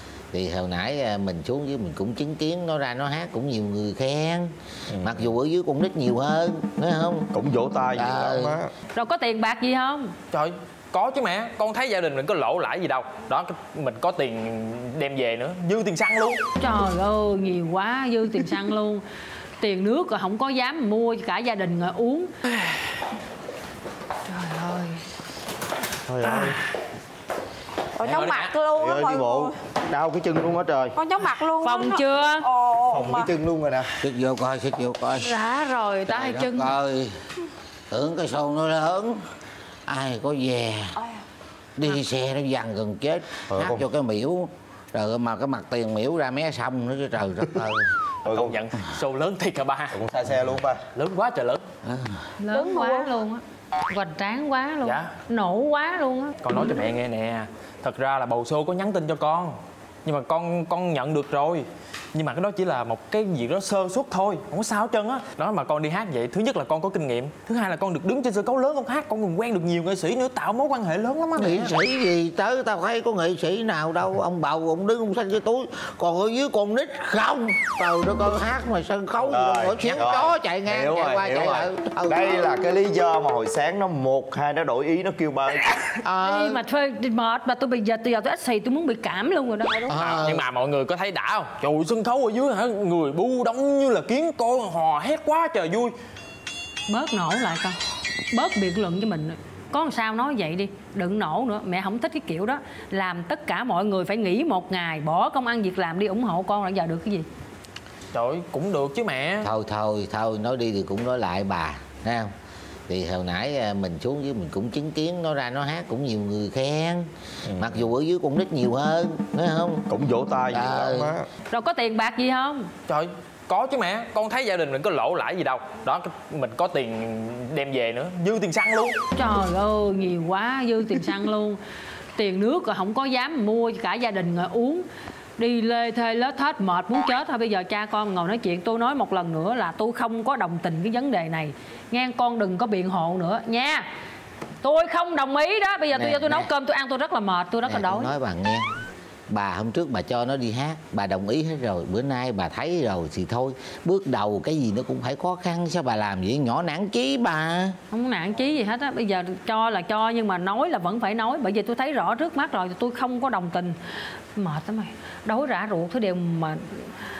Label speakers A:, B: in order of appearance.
A: Thì hồi nãy à, mình xuống dưới mình cũng chứng kiến nó ra nó hát cũng nhiều người khen. Mặc dù ở dưới con nít nhiều hơn thấy không?
B: Cũng vỗ tay nhiều
A: Ờ.
B: lắm á
C: rồi có tiền bạc gì không?
D: Trời có chứ mẹ. Con thấy gia đình mình có lỗ lãi gì đâu. Đó mình có tiền đem về nữa. Dư tiền xăng luôn.
C: Trời ơi nhiều quá dư tiền xăng luôn. Tiền nước rồi không có dám mua cho cả gia đình rồi uống. Trời ơi.
B: Thôi ơi
E: Còn Chóng
D: ơi,
E: mặt luôn á mọi người.
B: Đau cái chân luôn á trời.
E: Con chóng mặt luôn á.
C: phòng
E: Nó-
C: chưa?
E: Ồ
B: phòng
E: mà
B: cái chân luôn rồi nè.
A: Xích vô coi xích vô coi.
C: Rã rồi tay
A: Trời
C: chân.
A: ơi. Tưởng cái xô nó lớn ai có về? Đi xe nó dằn gần chết.
B: Ờ,
A: hát
B: con-
A: cho cái miễu. Rồi mà cái mặt tiền miễu ra mé sông nữa chứ trời đất ơi.
B: Rồi
D: Công
B: con
D: nhận show lớn thiệt cả ba.
B: Con xa xe luôn ba.
D: Lớn quá trời lớn.
C: Lớn
E: Đứng
C: quá
E: luôn.
C: luôn á. Hoành tráng quá luôn.
D: Dạ.
C: nổ quá luôn á.
D: Con nói cho mẹ nghe nè Thật ra là bầu xô có nhắn tin cho con. Nhưng mà con con nhận được rồi. Nhưng mà cái đó chỉ là một cái gì đó sơ suất thôi Không có sao hết trơn á. Đó mà con đi hát vậy Thứ nhất là con có kinh nghiệm Thứ hai là con được đứng trên sân khấu lớn con hát Con còn quen được nhiều nghệ sĩ nữa Tạo mối quan hệ lớn lắm á.
A: Nghệ sĩ gì tới tao thấy có nghệ sĩ nào đâu ông bầu ông đứng ông xanh cái túi còn ở dưới con nít không? Tao nó con hát mà sân khấu
B: Rồi,
A: xíu
B: rồi.
A: chó chạy ngang
B: hiểu
A: chạy
B: rồi
A: qua
B: hiểu
A: chạy lại. Ừ.
B: đây là cái lý do mà hồi sáng nó một hai nó đổi ý nó kêu
A: Ờ,
C: đi mà thuê đi mệt mà tôi bây giờ tôi giờ tôi ít xì tôi muốn bị cảm luôn rồi đó
A: ờ,
D: Nhưng mà mọi người có thấy đã không? Trời ơi, sân khấu ở dưới hả? Người bu đông như là kiến coi hò hét quá trời vui.
C: Bớt nổ lại con bớt biện luận cho mình. Có làm sao nói vậy đi. Đừng nổ nữa. Mẹ không thích cái kiểu đó. Làm tất cả mọi người phải nghỉ một ngày bỏ công ăn việc làm đi ủng hộ con là giờ được cái gì?
D: Trời ơi, cũng được chứ mẹ.
A: Thôi thôi thôi. Nói đi thì cũng nói lại bà. Thấy không thì hồi nãy à, mình xuống dưới mình cũng chứng kiến nó ra nó hát cũng nhiều người khen. Mặc dù ở dưới con nít nhiều hơn thấy không?
B: Cũng vỗ tay nhiều lắm á
C: rồi có tiền bạc gì không?
D: Trời có chứ mẹ. Con thấy gia đình mình có lỗ lãi gì đâu. Đó mình có tiền đem về nữa. Dư tiền xăng luôn.
C: Trời ơi nhiều quá dư tiền xăng luôn. Tiền nước rồi không có dám mua cho cả gia đình rồi uống đi lê thê lết hết mệt muốn chết. Thôi bây giờ cha con ngồi nói chuyện tôi nói một lần nữa là tôi không có đồng tình cái vấn đề này. Nghe con đừng có biện hộ nữa. Nha tôi không đồng ý đó. Bây giờ tôi
A: Nè,
C: vô tôi nấu cơm tôi ăn tôi rất là mệt tôi rất là
A: Nè, tôi
C: đói.
A: nói bà nghe bà hôm trước bà cho nó đi hát, bà đồng ý hết rồi, bữa nay bà thấy rồi thì thôi. Bước đầu cái gì nó cũng phải khó khăn, sao bà làm vậy? Nhỏ nản chí bà.
C: Không nản chí gì hết á, bây giờ cho là cho nhưng mà nói là vẫn phải nói, bởi vì tôi thấy rõ trước mắt rồi, tôi không có đồng tình. Mệt lắm mày đối rã ruột, thứ đều mà